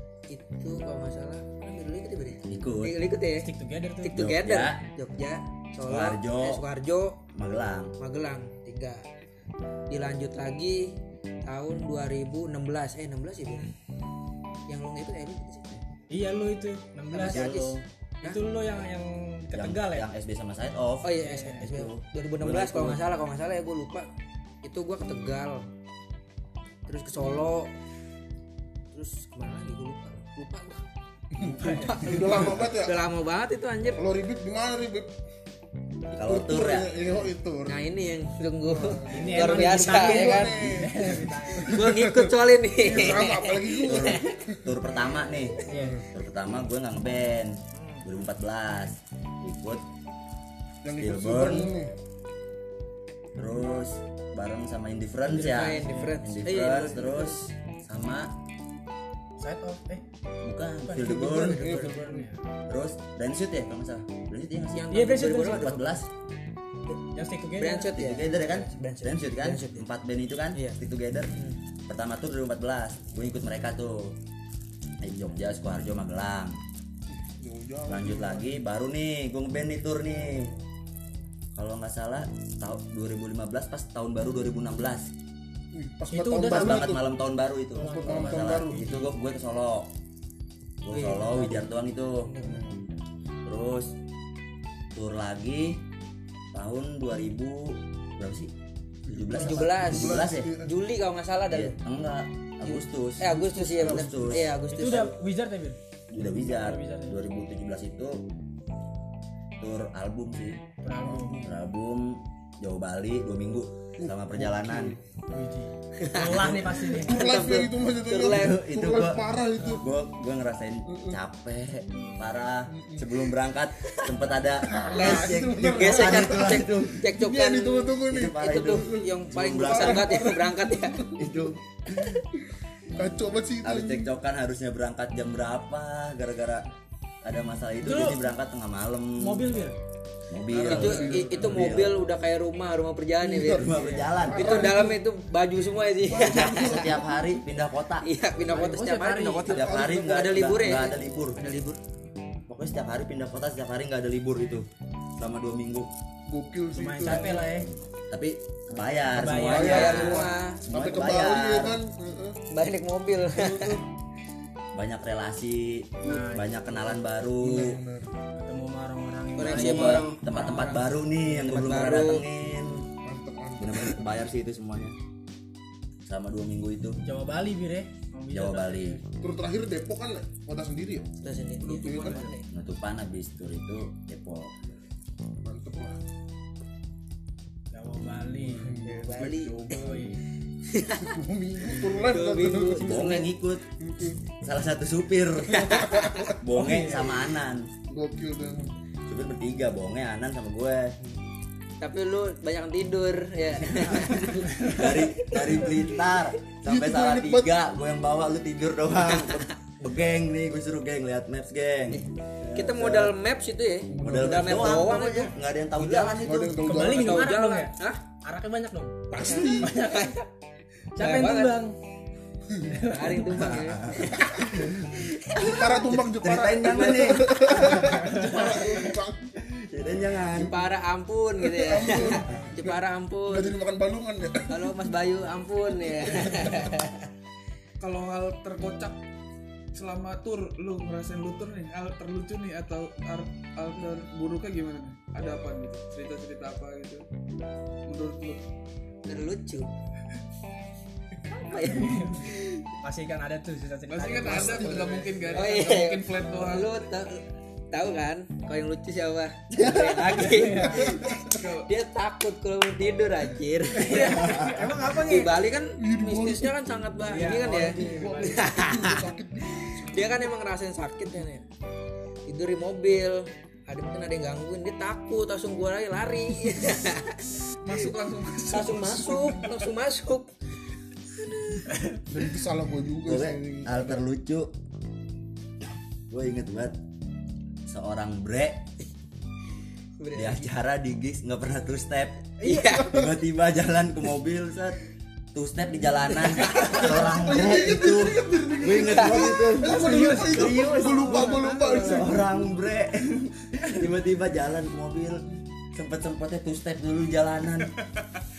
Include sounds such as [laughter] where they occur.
itu kalau nggak salah kan dulu ikut ya Budi? ikut Ikut- ikut ya Stick together tuh. Stick Together Jogja Solo Sukoharjo. eh, Sukoharjo Magelang Magelang tiga dilanjut lagi tahun 2016 eh 16 ya Bun? yang lo ngikut ya Iya lu itu 16 Masih Ajis Itu lu yang yang ke yang, Tegal ya? yang SB sama side off Gitu. oh iya S- S- Gitu. 2016 kalau nggak salah kalau nggak salah ya gue lupa itu gue ke Tegal terus ke Solo terus kemana lagi gue lupa lupa gua. [laughs] udah lama banget ya udah lama banget itu anjir lo ribet gimana ribet kalau tur ya iya tur nah ini yang tunggu Ini luar emang biasa Iya ya kan Nih, gue ngikut soalnya Iya, nih sama apalagi gue tur, tur pertama nih Iya. tur pertama gue nggak ngeband Hmm. 2014 ikut yang ikut Billboard. Subang ini terus bareng sama Indifference ya Indifference, Indifference. Eh, Indifference Indifference. terus sama Side of eh bukan Feel the [laughs] Burn Iya, Burn ya. terus Brandsuit ya kalau nggak salah Brandsuit ya nggak sih yang Iya, Brandsuit, tahun 2014. 14 Yang stick together. Brandshot ya together ya kan Brandsuit. Brandsuit kan Brandsuit, iya. empat band itu kan Iya. stick together pertama tuh 2014 gue ikut mereka tuh Eh, Jogja, Sukoharjo, Magelang jauh-jauh lanjut lagi baru nih gue ngeband nih tur nih kalau nggak salah tahun 2015 pas tahun baru 2016 Wih, pas banget Itu tahun udah pas baru banget itu malam tahun baru itu Pas malam tahun Masalah. baru. itu gue gue ke Solo gue Iya, ke Solo Wijar Tuang itu terus tur lagi tahun 2000 berapa sih 17 apa? 17 17 ya Juli kalau nggak salah Iya, dan enggak Agustus eh Agustus ya benar Agustus. iya Agustus Itu udah Wizard ya, Bir? udah Wijar Udah Wizard ya. 2017 itu tur album sih Prabu. tur album Jawa Bali dua minggu sama perjalanan Wiji. Lelah nih pasti nih. tur live ya itu mas itu Tur live. Tur Itu live gua- Eh, parah itu gue gue ngerasain capek parah sebelum berangkat sempet ada [laughs] gesek bener. gesekan Itu lah, kan cek itu. Iya, cek ini yang kan. cokan ditunggu-tunggu Iya nih itu parah itu itu tuh yang paling Sebelum berasa banget ya berangkat ya itu kacau banget sih itu harus cekcokan harusnya berangkat jam berapa gara-gara ada masalah itu jadi berangkat tengah malam Mobil, Bir. mobil itu iya. i- itu mobil udah kayak rumah rumah perjalanan ya Cuma berjalan Bir. itu dalamnya itu baju semua ya sih [laughs] [laughs] setiap hari pindah kota iya pindah kota setiap hari pindah kota Oh, setiap hari nggak ada libur ya? nggak ada libur ada libur pokoknya setiap hari pindah kota setiap hari nggak ada libur itu selama dua minggu gokil sih Main itu capek lah ya. tapi bayar Kebayar. semuanya bayar ya, semua Semuanya sampai ke kebayar. Bali ya kan Heeh. balik mobil Iya, banyak relasi Nah. banyak kenalan baru Ketemu sama orang-orang yang koneksi Ketemu Iya, sama ke orang Nah. tempat-tempat baru nih yang gue belum pernah baru. datengin mantep mantep bener-bener kebayar sih itu semuanya selama dua minggu itu Jawa Bali, Bir ya. Mau Iya, Wizard. Jawa Bali tur terakhir Depok kan kota sendiri ya Udah sendiri Iya, kan? penutupan habis tur itu Depok mantep lah Jawa Bali. Bali Woi. dua minggu tur live kan Iya, Si Bonge ngikut salah satu supir [laughs] Iya, Bonge sama Anan gokil dan supir bertiga Bonge Anan sama gue tapi lu banyak tidur ya dari dari Blitar sampai Gitu, salah ribet. tiga gue yang bawa lu tidur doang begeng nih gue suruh geng lihat maps geng kita modal maps itu ya modal maps doang, pokoknya. nggak ada yang tahu jalan Nggak itu ada yang tahu Kembali jalan. minum tahu arak jalan dong ya? Hah? Araknya [laughs] banyak dong. Pasti. Siapa yang banget. tumbang? hari itu bang ya Jepara tumbang Jepara. ceritain jangan nih [laughs] Jepara tumbang. ceritain jangan Jepara ampun gitu [laughs] ya Jepara ampun Nggak jadi makan balungan ya. Halo Mas Bayu ampun ya kalau hal terkocak selama tur lu ngerasain lu tur nih hal terlucu nih atau hal, hal terburuknya gimana nih ada apa gitu cerita cerita apa gitu menurut lu terlucu apa ya Pasti kan ada tuh cerita-cerita. pasti kan ada tuh nggak mungkin gak ada Oh, nggak iya. mungkin flat doang lu ta- tahu kan kalau yang lucu siapa [laughs] Yang lagi Iya. dia takut kalau mau tidur anjir Iya. Emang apa di Bali kan mistisnya kan sangat banyak Iya, ini kan ya [laughs] dia kan emang ngerasain sakit kan ya tidur di mobil ada mungkin ada yang gangguin dia takut langsung gua lari lari [laughs] masuk langsung masuk langsung masuk langsung masuk Dan itu salah gue juga gue sih. hal terlucu gue inget banget seorang bre di Bener. acara di gigs nggak pernah two step iya [laughs] tiba-tiba jalan ke mobil set two step di jalanan seorang bre itu gue inget banget itu Serius, serius. Gue lupa, gue lupa. seorang bre [laughs] tiba-tiba jalan ke mobil sempet sempetnya two step dulu jalanan